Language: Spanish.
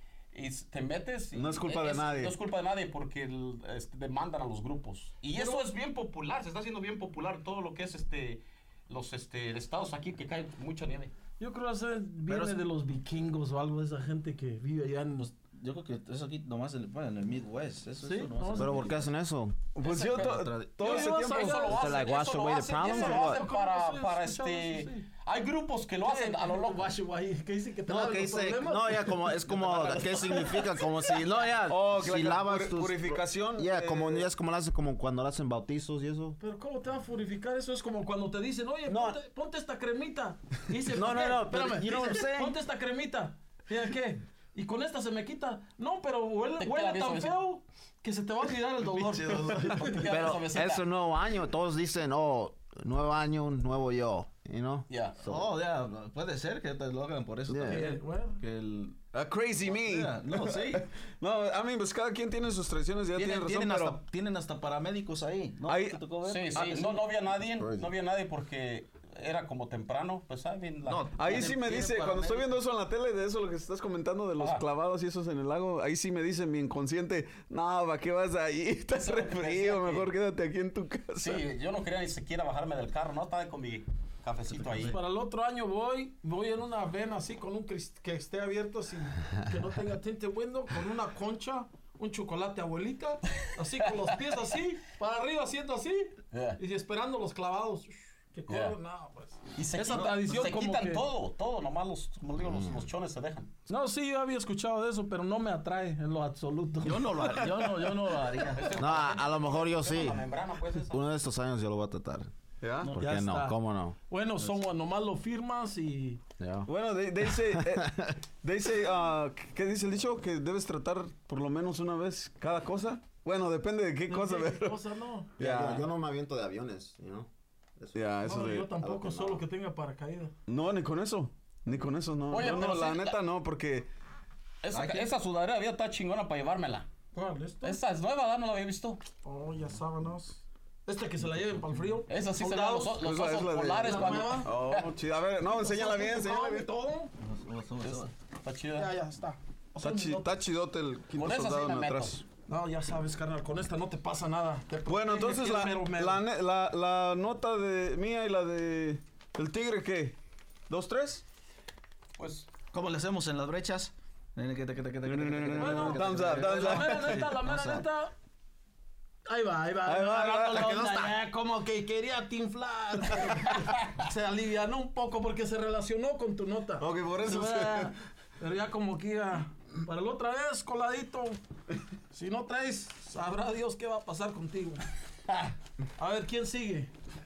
y te metes y No es culpa de nadie. No es culpa de nadie porque el, este, demandan a los grupos. Y eso es bien popular, se está haciendo bien popular todo lo que es este los este estados aquí que cae mucha nieve. Yo creo que viene Pero- de los vikingos o algo de esa gente que vive allá en los... Yo creo que eso aquí nomás en, bueno, en el Midwest. Eso, Sí, eso en- Pero ¿por qué hacen eso? Pues yo todo Yo ese tiempo... Eso lo hacen, like, wash eso lo away the eso or lo what? hacen ¿Cómo para, no se para este... Hay grupos que lo hacen a lo loco. Guache, guay, que dicen que te No, que dice, problemas. no, ya como, es como, ¿qué significa? Como si, no, ya, Oh, si la lavas tus... purificación, Ya, eh, como, ya es como lo hacen como cuando lo hacen bautizos y eso. Pero ¿cómo te va a purificar? Eso es como cuando te dicen, oye, No. ponte, ponte esta cremita. Dice, No, "¿Por no, qué?". no, Espérame, you know what dice, I'm saying. Ponte esta cremita. ¿Y qué? Y con esta se me quita. No, pero huele, huele tan feo que se te va a olvidar el dolor. Pero es un nuevo año, todos dicen, oh, nuevo año, nuevo yo, you know? Ya. Oh, ya, puede ser que te lo hagan por eso Yeah. también. Que el... A crazy me. Yeah, no, sí. No, a mí, pues cada quien tiene sus tradiciones, ya tiene Tienen, razón, tienen, pero... hasta, tienen hasta paramédicos ahí, ¿no? Ahí- ¿Te tocó ver? Sí, Ah, sí, no, no había nadie, Crazy. no había nadie porque era como temprano, pues saben. la- No, Ahí sí me dice, cuando estoy viendo eso en la tele, de eso lo que estás comentando, de los clavados y esos en el lago, ahí sí me dice mi inconsciente, no, ¿para qué vas ahí? Estás re frío, que- mejor quédate aquí en tu casa. Sí, yo no quería ni siquiera bajarme del carro, no estaba con mi cafecito ahí. Para el otro año voy, voy en una ven así con un que esté abierto sin que no tenga tinte window, con una concha, un chocolate abuelita, así con los pies así, para arriba haciendo así, Yeah. y esperando los clavados que Yeah. corren, no, pues. Y se, Esa quitan- tradición se como quitan que- todo, todo, nomás los, como digo, los, los chones se dejan. No, sí, yo había escuchado de eso, pero no me atrae en lo absoluto. Yo no lo haría, yo no, yo no lo haría. No, a, a lo mejor yo sí. La membrana, pues, esa. Uno de estos años yo lo voy a tratar. ¿Ya? ¿Por Ya qué no? está. ¿Cómo no? Bueno, son nomás lo firmas y Ya. Bueno, dice, eh, de dice, ah, ¿qué dice el dicho? Que debes tratar por lo menos una vez cada cosa. Bueno, depende de qué cosa, ¿Qué pero... cosa no? Ya, no me aviento de aviones, you know? Ya, eso No, de... yo tampoco, que solo no. que tenga paracaídas. No, ni con eso. Ni con eso, no. Oye, Yo no, la sí, neta no, porque... Esa, Hay que- esa sudadera había está chingona para llevármela. ¿Cuál? ¿Esta? Esa es nueva, no la había visto. Oh, ya sábanos. Esta que se la lleven para el frío. Esa sí se ven los, los Esa osos la de- polares ¿La cuando... nueva? Oh, chida. A ver, no, enséñala bien, enséñala bien. todo. Sube, sube, sube. Está Ya, chida. ya está. Está, chi- está chidote el quinto Con esa sí soldado en meto. atrás. No, ya sabes, carnal, con esta no te pasa nada. Te Bueno, entonces la, mero mero. la, la, la nota de mía y la de el tigre, ¿qué? ¿Dos, tres? Pues, ¿Cómo le hacemos en las brechas? Bueno, Thumbs up, thumbs La up. mera neta, la mera neta. Ahí va, ahí va. Ahí va, ahí va. la La onda, está. ya, como que quería tinflar. se alivianó un poco porque se relacionó con tu nota. Ok, por eso Pero se- ya- Pero ya como que iba para la otra vez, coladito. Si no traes, sabrá Dios qué va a pasar contigo. A ver, ¿quién sigue?